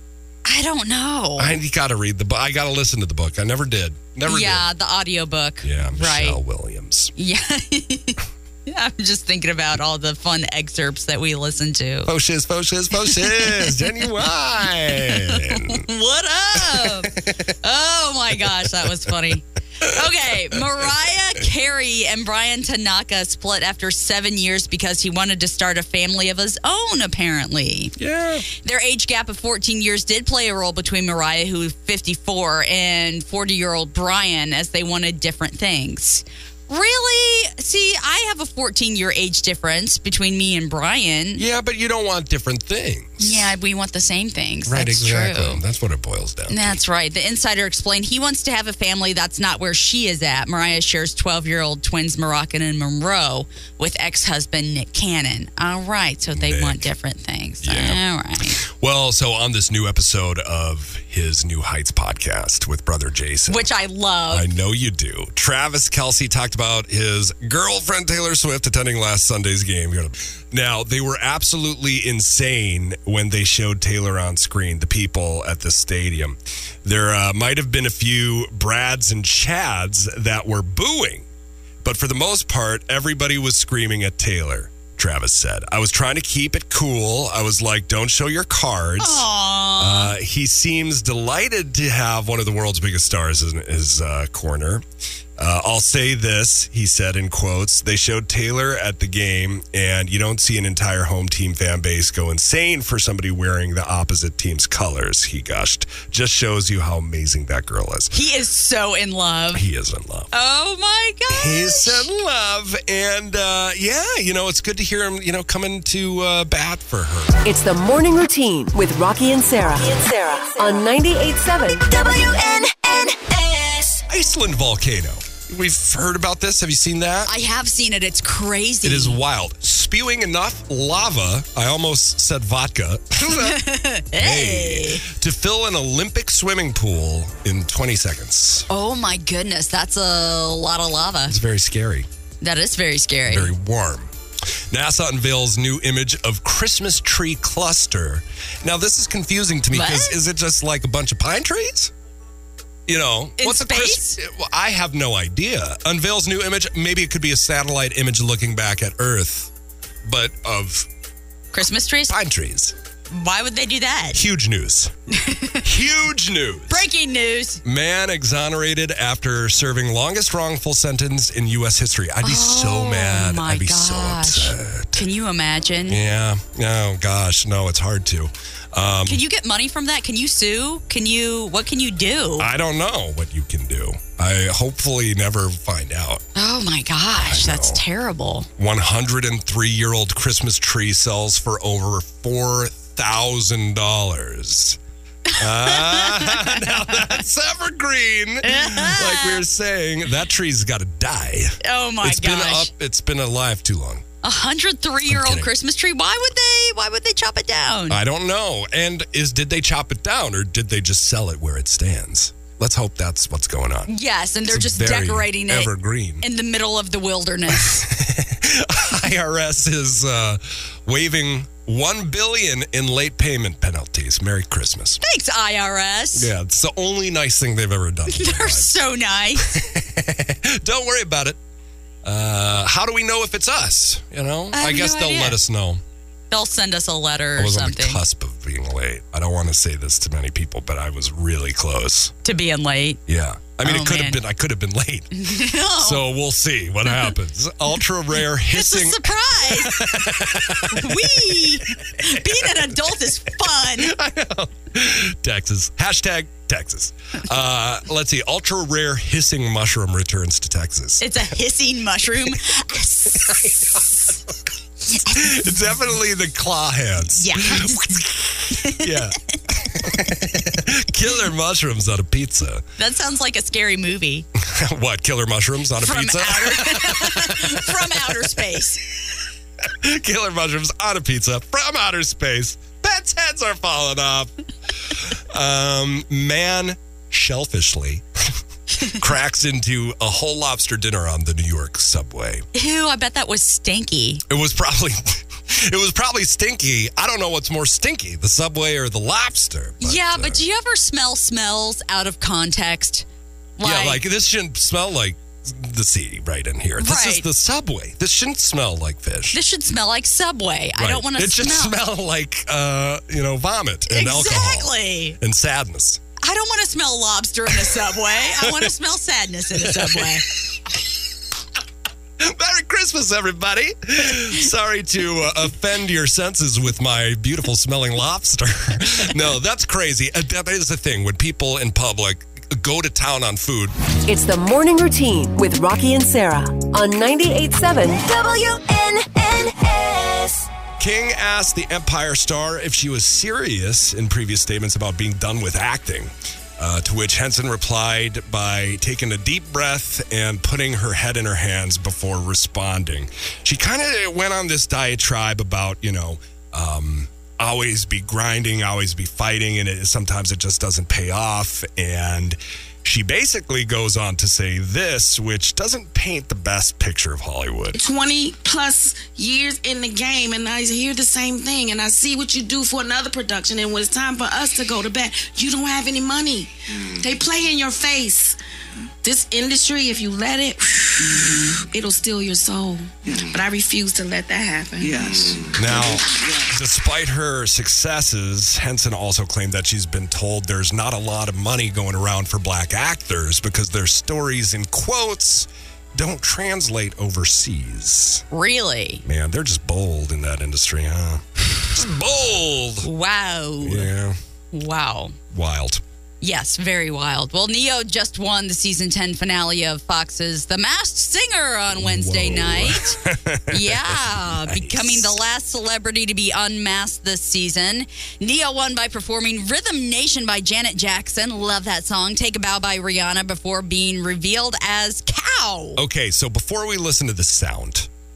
I don't know. I got to read the book. I got to listen to the book. I never did. Never yeah, the audiobook. did. Yeah. Michelle Right. Williams. Yeah. I'm just thinking about all the fun excerpts that we listen to. Foshes, foshes, foshes. Genuine. What up? oh my gosh, that was funny. Okay, Mariah Carey and Brian Tanaka split after seven years because he wanted to start a family of his own, apparently. yeah. Their age gap of 14 years did play a role between Mariah, who is 54, and 40 year old Brian, as they wanted different things. Really? See, I have a 14 year age difference between me and Brian. Yeah, but you don't want different things. Yeah, we want the same things. Right, That's exactly. true. That's what it boils down to. That's right. The insider explained he wants to have a family that's not where she is at. Mariah shares 12 year old twins, Moroccan and Monroe, with ex husband Nick Cannon. All right. So they Nick. want different things. Yeah. All right. Well, so on this new episode of his New Heights podcast with brother Jason. Which I love. I know you do. Travis Kelsey talked about his girlfriend Taylor Swift attending last Sunday's game. Now, they were absolutely insane when they showed Taylor on screen, the people at the stadium. There uh, might have been a few Brads and Chads that were booing, but for the most part, everybody was screaming at Taylor. Travis said, I was trying to keep it cool. I was like, don't show your cards. Uh, he seems delighted to have one of the world's biggest stars in his uh, corner. Uh, I'll say this, he said in quotes. They showed Taylor at the game, and you don't see an entire home team fan base go insane for somebody wearing the opposite team's colors, he gushed. Just shows you how amazing that girl is. He is so in love. He is in love. Oh my gosh. He's in love. And uh, yeah, you know, it's good to hear him, you know, coming to uh, bat for her. It's the morning routine with Rocky and Sarah. and Sarah on 98.7 WNNS. Iceland volcano. We've heard about this. Have you seen that? I have seen it. It's crazy. It is wild. Spewing enough lava, I almost said vodka, hey, to fill an Olympic swimming pool in 20 seconds. Oh my goodness. That's a lot of lava. It's very scary, That is very scary. very warm. NASA unveils new image of Christmas tree cluster. Now, this is confusing to me because What? is it just like a bunch of pine trees? You know, In what's a space? Christmas? I have no idea. Unveils new image. Maybe it could be a satellite image looking back at Earth, but of Christmas trees? pine trees. Why would they do that? Huge news. Huge news. Breaking news. Man exonerated after serving longest wrongful sentence in U.S. history. I'd be so mad. Oh my I'd be so gosh. upset. Can you imagine? Yeah. Oh gosh. No, it's hard to. Um, Can you get money from that? Can you sue? Can you, what can you do? I don't know what you can do. I hopefully never find out. oh my gosh. That's terrible. 103 year old Christmas tree sells for over four thousand dollars. Ah, now that's evergreen. like we were saying, that tree's got to die. Oh my It's been up. gosh. It's been alive too long. A 103 I'm year old kidding. Christmas tree. Why would they, why would they chop it down? I don't know. And is did they chop it down or did they just sell it where it stands? Let's hope that's what's going on. yes. And they're It's just very decorating it Evergreen. in the middle of the wilderness. IRS is uh, waiving one billion in late payment penalties. Merry Christmas. Thanks, IRS. Yeah, it's the only nice thing they've ever done. in their They're lives. so nice. Don't worry about it. Uh, how do we know if it's us? You know, I have guess no they'll idea. let us know. They'll send us a letter I or was something on the cusp of being late. I don't want to say this to many people, but I was really close. to being late. Yeah. I mean, Oh, it could man. have been. I could have been late. So we'll see what happens. Ultra rare It's a hissing surprise. we being an adult is fun. Texas. Hashtag Texas. Uh, let's see. Ultra rare hissing mushroom returns to Texas. It's a hissing mushroom. It's definitely the claw hands. yeah. Yeah. killer mushrooms on a pizza. That sounds like a scary movie what? Killer mushrooms on a from pizza? outer from outer space. killer mushrooms on a pizza from outer space. Pets' heads are falling off. um, man shellfishly cracks into a whole lobster dinner on the New York subway. Ew, I bet that was stanky. It was probably. It was probably stinky. I don't know what's more stinky, the subway or the lobster. yeah, uh, but do you ever smell smells out of context? yeah, like this shouldn't smell like the sea right in here. This is Right. the subway. This shouldn't smell like fish. this should smell like Subway. I Right. don't want to It should smell like uh, you know vomit and alcohol Exactly. and sadness. I don't want to smell lobster in the subway. I want to smell sadness in the subway. Merry Christmas, everybody. Sorry to uh, offend your senses with my beautiful smelling lobster. no, that's crazy. Uh, that is the thing when people in public go to town on food. It's the morning routine with Rocky and Sarah on 98.7 WNNS. King asked the Empire star if she was serious in previous statements about being done with acting. Uh, to which Henson replied by taking a deep breath and putting her head in her hands before responding. She kind of went on this diatribe about, you know, um, always be grinding, always be fighting, and it, sometimes it just doesn't pay off. And she basically goes on to say this, which doesn't paint the best picture of Hollywood. 20 plus years in the game and I hear the same thing and I see what you do for another production and when it's time for us to go to bat, you don't have any money. They play in your face. This industry, if you let it, it'll steal your soul. But I refuse to let that happen. Yes. Now, despite her successes, Henson also claimed that she's been told there's not a lot of money going around for black actors because their stories and quotes don't translate overseas. Really? Man, they're just bold in that industry, huh? Just bold. Wow. Yeah, Wow. wild. Yes, very wild. Well, Neo just won the season 10 finale of Fox's The Masked Singer on Wednesday night. yeah, becoming the last celebrity to be unmasked this season. Neo won by performing Rhythm Nation by Janet Jackson. Love that song. Take a Bow by Rihanna before being revealed as Cow. Okay, so before we listen to the sound,